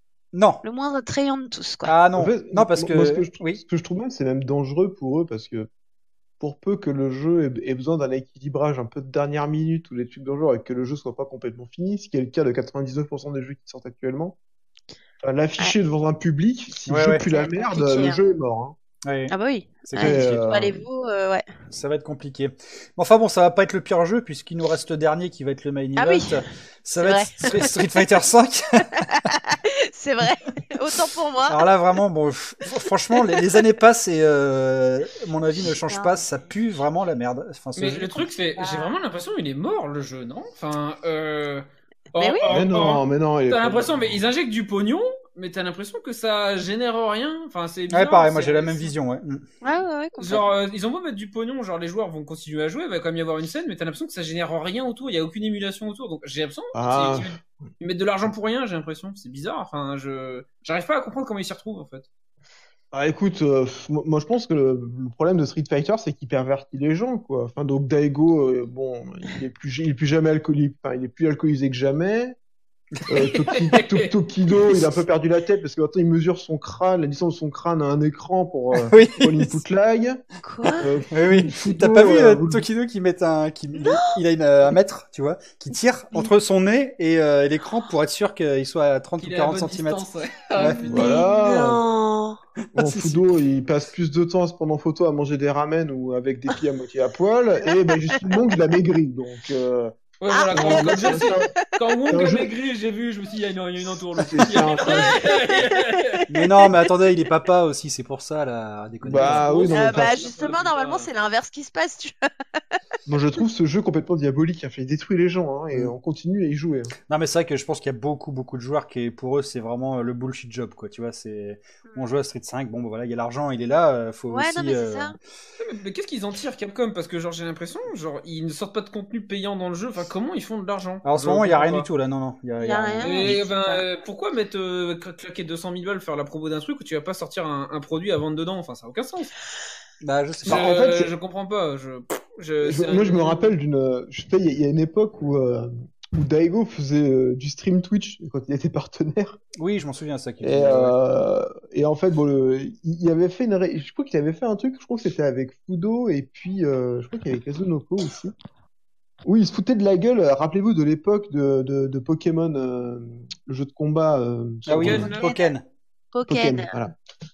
non. le moins attrayant de tous quoi. Ah non, En fait, non parce que, moi, ce que je, oui. ce que je trouve même, c'est même dangereux pour eux, parce que pour peu que le jeu ait, ait besoin d'un équilibrage un peu de dernière minute ou des trucs dans le genre, et que le jeu soit pas complètement fini, ce qui est le cas de 99% des jeux qui sortent actuellement, enfin, l'afficher devant un public, si Ouais, le jeu ouais. pue Ça va la merde, le jeu est mort. hein. Ah bah oui. c'est compliqué. euh, Allez-vous, euh, ouais. Ça va être compliqué. Mais enfin bon, ça va pas être le pire jeu puisqu'il nous reste le dernier qui va être le main event. Ah oui. Ça C'est va être Street- Fighter 5. c'est vrai. Autant pour moi. Alors là, vraiment, bon, f- franchement, les, les années passent et euh, mon avis ne change pas. Ça pue vraiment la merde. Enfin, ce Mais jeu- le truc, c'est, Ah. j'ai vraiment l'impression qu'il est mort le jeu, non? Enfin, euh. Mais oui. Mais non, mais non. il est T'as l'impression, mais ils injectent du pognon, mais t'as l'impression que ça génère rien? Enfin, c'est bizarre. Ouais, pareil, moi j'ai la même vision. Ouais. Mm. Ouais ouais ouais. complètement. Genre, euh, ils ont beau mettre du pognon, genre les joueurs vont continuer à jouer, il va quand même y avoir une scène, mais t'as l'impression que ça génère rien autour, il y a aucune émulation autour. Donc j'ai l'impression Ah. qu'ils ils mettent de l'argent pour rien, j'ai l'impression. C'est bizarre. Enfin, je j'arrive pas à comprendre comment ils s'y retrouvent en fait. Ah, écoute, euh, moi moi, je pense que le, le problème de Street Fighter, c'est qu'il pervertit les gens, quoi. Enfin, donc Daigo, euh, bon, il est plus, il est plus jamais alcoolique, enfin, il est plus alcoolisé que jamais. Euh, Toki- To- Tokido, il a un peu perdu la tête parce que maintenant il mesure son crâne, la distance de son crâne à un écran pour, euh, Oui. pour l'input lag. Quoi Euh, Oui, oui. Fudo, T'as pas vu euh, vous- Tokido qui met un, qui, il a une, euh, un mètre, tu vois, qui tire entre son nez et euh, l'écran pour être sûr qu'il soit à 30 ou Il est à 40 bonne cm. ouais. Ah, Ouais. Voilà. Non. Bon. Fudo, il passe plus de temps pendant photo à manger des ramen ou avec des pieds à moitié à poil. Et ben, Justin Long, il a maigri. Donc, euh, Ouais, voilà, quand, euh, quand, Wong a maigri, j'ai vu, je me suis dit, il y a une, il y a une entourloupe. Mais non, mais attendez, il est papa aussi, c'est pour ça, là, déconner. Bah oui, non, Euh, bah justement normalement c'est l'inverse qui se passe. Tu vois. Moi, je trouve ce jeu complètement diabolique. Enfin, il détruit les gens, hein, et Mm. on continue à y jouer. hein. Non, mais c'est vrai que je pense qu'il y a beaucoup, beaucoup de joueurs qui, pour eux, c'est vraiment euh, le bullshit job, quoi. Tu vois, c'est, on joue à Street 5, bon, bah voilà, il y a l'argent, il est là, euh, faut Ouais, aussi. non, mais c'est euh, ça. Mais, mais qu'est-ce qu'ils en tirent Capcom? Parce que genre j'ai l'impression, genre ils ne sortent pas de contenu payant dans le jeu. Enfin comment ils font de l'argent Alors, en ce moment, il y a rien du tout, là, non, non. Il y a, Il y a rien. Et Oui, ben, c'est ça. euh, pourquoi mettre euh, cla- claquer 200 000 balles faire la promo d'un truc où tu vas pas sortir un, un produit à vendre dedans? Enfin ça a aucun sens. Bah, je sais Je, Bah, pas. en fait, je comprends pas. Je, je, Je- c'est moi, un- je me rappelle d'une. Je sais, il y, a- il y a une époque où, euh, où Daigo faisait euh, du stream Twitch quand il était partenaire. Oui, je m'en souviens, ça. qui- Et, euh, et en fait, bon, le, il avait fait une. Je crois qu'il avait fait un truc. Je crois que c'était avec Fudo et puis euh, je crois qu'il y avait Kazunoko aussi. Oui, il se foutait de la gueule. euh, Rappelez-vous de l'époque de, de, de Pokémon, euh, le jeu de combat. euh, Ah oui. Pokken, Pokken. voilà.